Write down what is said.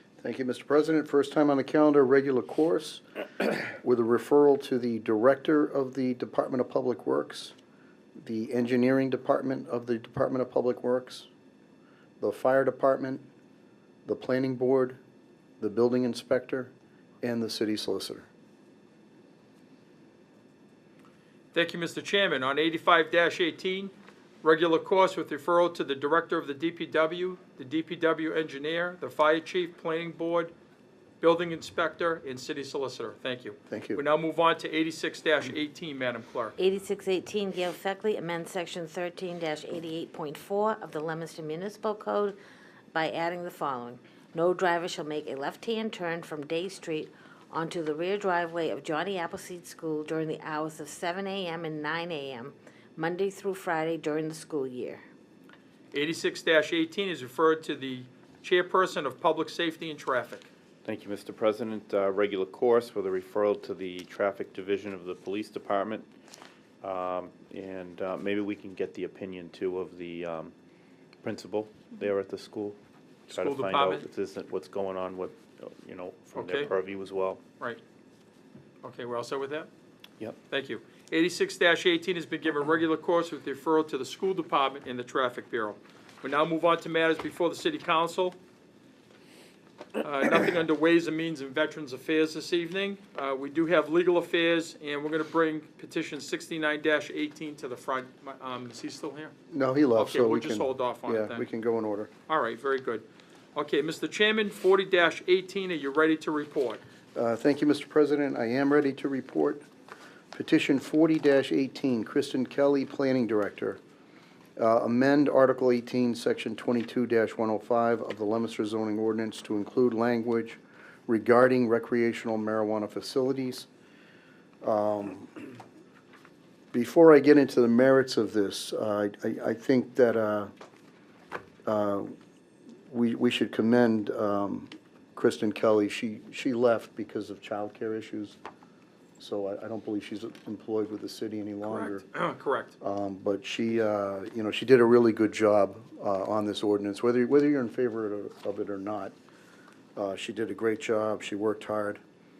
Thank you, Mr. President. First time on the calendar, regular course, with a referral to the Director of the Department of Public Works, the Engineering Department of the Department of Public Works, the Fire Department, the Planning Board, the Building Inspector, and the City Solicitor. Thank you, Mr. Chairman. On eighty-five eighteen, regular course with referral to the Director of the DPW, the DPW Engineer, the Fire Chief, Planning Board, Building Inspector, and City Solicitor. Thank you. Thank you. We now move on to eighty-six eighteen, Madam Clerk. 8618, Gail Feckley, amend Section 13-88.4 of the Leominster Municipal Code by adding the following. No driver shall make a left-hand turn from Day Street onto the rear driveway of Johnny Appleseed School during the hours of 7 a.m. and 9 a.m., Monday through Friday during the school year. Eighty-six eighteen is referred to the Chairperson of Public Safety and Traffic. Thank you, Mr. President. Uh, Regular course with a referral to the Traffic Division of the Police Department. Um, And uh, maybe we can get the opinion, too, of the um, principal there at the school. School Try to find department? out if this is what's going on with, uh, you know, from Okay. their purview as well. Right. Okay, we're all set with that? Yep. Thank you. Eighty-six eighteen has been given regular course with referral to the School Department and the Traffic Bureau. We now move on to matters before the City Council. Uh, Nothing under Ways and Means and Veterans Affairs this evening. Uh, We do have Legal Affairs, and we're gonna bring petition sixty-nine eighteen to the front. My- um, Is he still here? No, he left, Okay, so we can... we'll just hold off on it Yeah, then. we can go in order. All right, very good. Okay, Mr. Chairman, forty eighteen, are you ready to report? Uh, Thank you, Mr. President. I am ready to report. Petition 40-18, Kristen Kelly, Planning Director. Uh, Amend Article 18, Section 22-105 of the Leominster zoning ordinance to include language regarding recreational marijuana facilities. Um, Before I get into the merits of this, uh, I I think that uh, uh, we we should commend um, Kristen Kelly, she, she left because of childcare issues, so I, I don't believe she's employed with the city any longer. Correct. Correct. Um, but she, uh, you know, she did a really good job, uh, on this ordinance, whether, whether you're in favor of- of it or not. Uh, she did a great job, she worked hard,